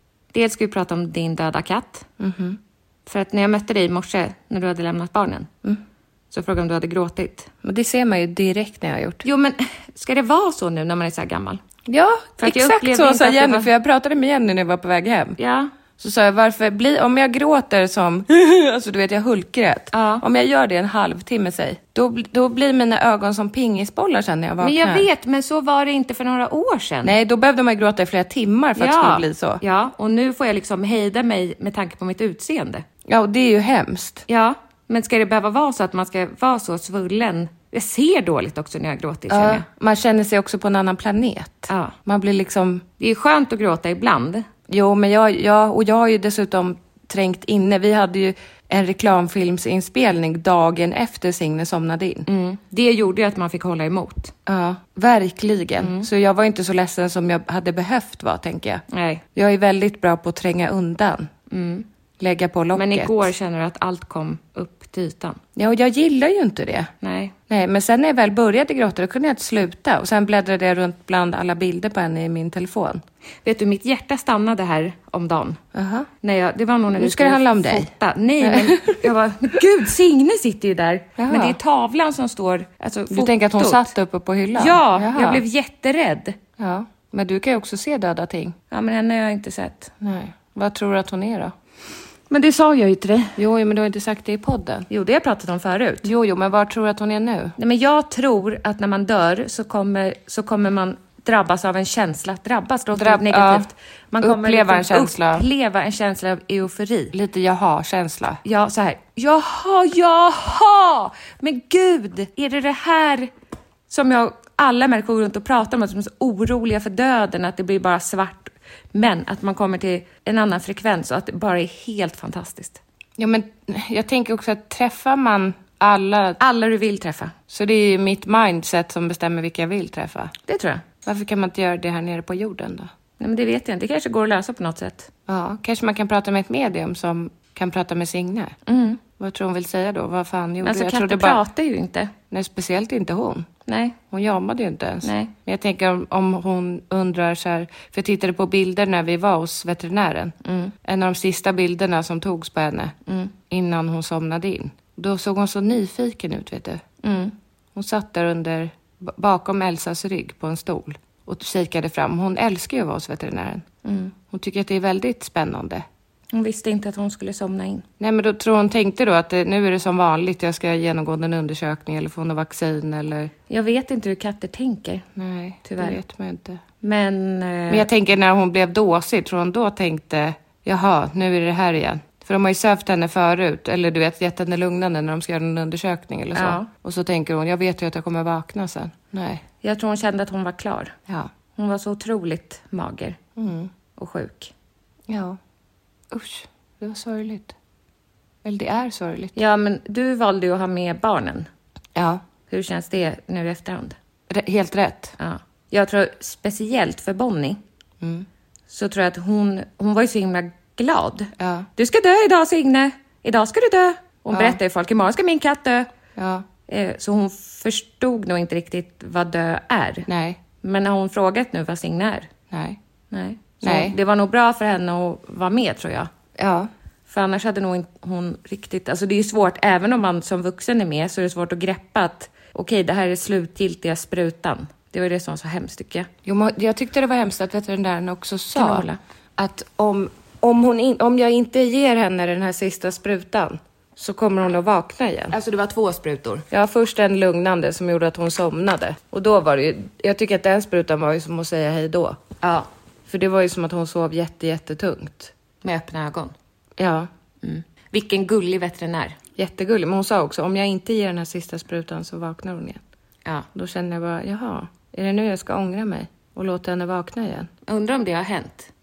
Dels ska vi prata om din döda katt. För att när jag mötte dig i morse, när du hade lämnat barnen, Mm. så frågade jag om du hade gråtit. Men det ser man ju direkt när jag har gjort. Jo, men ska det vara så nu när man är så här gammal? Ja, För att jag exakt upplevde så inte sa att det Jenny, var- för jag pratade med Jenny när jag var på väg hem. Ja. Så sa jag, varför bli, om jag gråter som, alltså du vet jag hulkgrät. Ja. Om jag gör det en halvtimme säg, då, bl- då blir mina ögon som pingisbollar sen när jag vaknar. Men jag vet, men så var det inte för några år sedan. Nej, då behövde man ju gråta i flera timmar för att det skulle bli så. Ja. Mm. Ja, och nu får jag liksom hejda mig med tanke på mitt utseende. och det är ju hemskt. Ja, men ska det behöva vara så att man ska vara så svullen Jag ser dåligt också när jag gråter, känner Ja, jag. man känner sig också på en annan planet. Ja. Man blir liksom... Det är skönt att gråta ibland. Jo, men jag, jag, och jag har ju dessutom trängt inne. Vi hade ju en reklamfilmsinspelning dagen efter Signe somnade in. Mm. Det gjorde ju att man fick hålla emot. Ja, verkligen. Så jag var inte så ledsen som jag hade behövt vara, tänker jag. Mm. Nej. Mm. Jag är väldigt bra på att tränga undan. Lägga på locket. Men igår känner du att allt kom upp till ytan. Ja, och jag gillar ju inte det. Nej. Nej, men sen när jag väl började gråta, då kunde jag inte sluta. Och sen bläddrade jag runt bland alla bilder på henne i min telefon. Vet du, mitt hjärta stannade här om dagen. Aha. När jag, det var nog när Nu vi ska det skulle handla om dig. fota. Nej, men jag var gud, Signe sitter ju där. Jaha. Men det är tavlan som står, alltså Du tänker att hon fotot. satt uppe på hyllan? Ja, Jaha. jag blev jätterädd. Ja, men du kan ju också se döda ting. Ja, men henne har jag inte sett. Nej. Vad tror du att hon är då? Men det sa jag ju till dig. Jo, men du har inte sagt det i podden. Jo, det har jag pratat om förut. Jo, jo, men var tror du att hon är nu? Nej, men jag tror att när man dör så kommer, så kommer man drabbas av en känsla. Att drabbas låter Drabb- negativt. ja. Man liksom Uppleva en känsla. Uppleva en känsla av eufori. Lite jaha-känsla. Ja, så här. Jaha, jaha! Men gud, är det det här som jag, alla människor går runt och pratar om, att de är så oroliga för döden, att det blir bara svart. Men att man kommer till en annan frekvens och att det bara är helt fantastiskt. Jo, men jag tänker också att träffar man alla, Alla du vill träffa. så det är ju mitt mindset som bestämmer vilka jag vill träffa. Det tror jag. Varför kan man inte göra det här nere på jorden då? Nej, men det vet jag inte. Det kanske går att lösa på något sätt. Ja, kanske man kan prata med ett medium som kan prata med Signe. Vad tror hon vill säga då? Vad fan gjorde Men Mm. alltså, jag? katter trodde bara- pratar ju inte. Nej, speciellt inte hon. Nej. Hon jamade ju inte ens. Nej. Men jag tänker om, om hon undrar så här, för jag tittade på bilder när vi var hos veterinären. Mm. En av de sista bilderna som togs på henne innan hon somnade in. Då såg hon så nyfiken ut, vet du. Mm. Hon satt där under, b- bakom Elsas rygg på en stol och kikade fram. Hon älskar ju att vara hos veterinären. Mm. Hon tycker att det är väldigt spännande. Hon visste inte att hon skulle somna in. Nej, men då tror hon tänkte då att eh, nu är det som vanligt. Jag ska genomgå en undersökning eller få något vaccin eller... Jag vet inte hur katter tänker. Nej, Tyvärr. det vet man ju inte. Men... eh, Men jag tänker när hon blev dåsig, tror hon då tänkte, jaha, nu är det här igen? För de har ju sövt henne förut, eller du vet, gett henne lugnande när de ska göra en undersökning eller så. Ja. Och så tänker hon, jag vet ju att jag kommer vakna sen. Nej. jag tror hon kände att hon var klar. Ja. Mm. Hon var så otroligt mager och sjuk. Ja. Usch, det var sorgligt. Eller det är sorgligt. Ja, men du valde ju att ha med barnen. Ja, Hur känns det nu i efterhand? R- helt rätt. Ja. Jag tror speciellt för Bonnie, Mm. så tror jag att hon, hon var ju så himla glad. Ja. Du ska dö idag Signe! Idag ska du dö! Hon berättar ju folk, imorgon ska min katt dö! Ja. Eh, Så hon förstod nog inte riktigt vad dö är. Nej. Men har hon frågat nu vad Signe är? Nej. Nej. Så Nej. Det var nog bra för henne att vara med tror jag. Ja. För annars hade nog inte hon riktigt... Alltså det är ju svårt, även om man som vuxen är med så är det svårt att greppa att okej, det här är slutgiltiga sprutan. Det var ju det som var så hemskt tycker jag. Jo, men jag tyckte det var hemskt att veterinären också Kan du sa hålla? att om, om, hon in, om jag inte ger henne den här sista sprutan så kommer hon att vakna igen. Alltså det var två sprutor? Ja, först en lugnande som gjorde att hon somnade. Och då var det ju, jag tycker att den sprutan var ju som att säga hej då. Ja, För det var ju som att hon sov jätte, jättetungt. med öppna ögon. Mm. Ja, Vilken gullig veterinär. jättegullig. Men hon sa också, om jag inte ger den här sista sprutan så vaknar hon igen. Ja. Då kände jag bara, jaha, är det nu jag ska ångra mig och låta henne vakna igen? Undrar om det har hänt?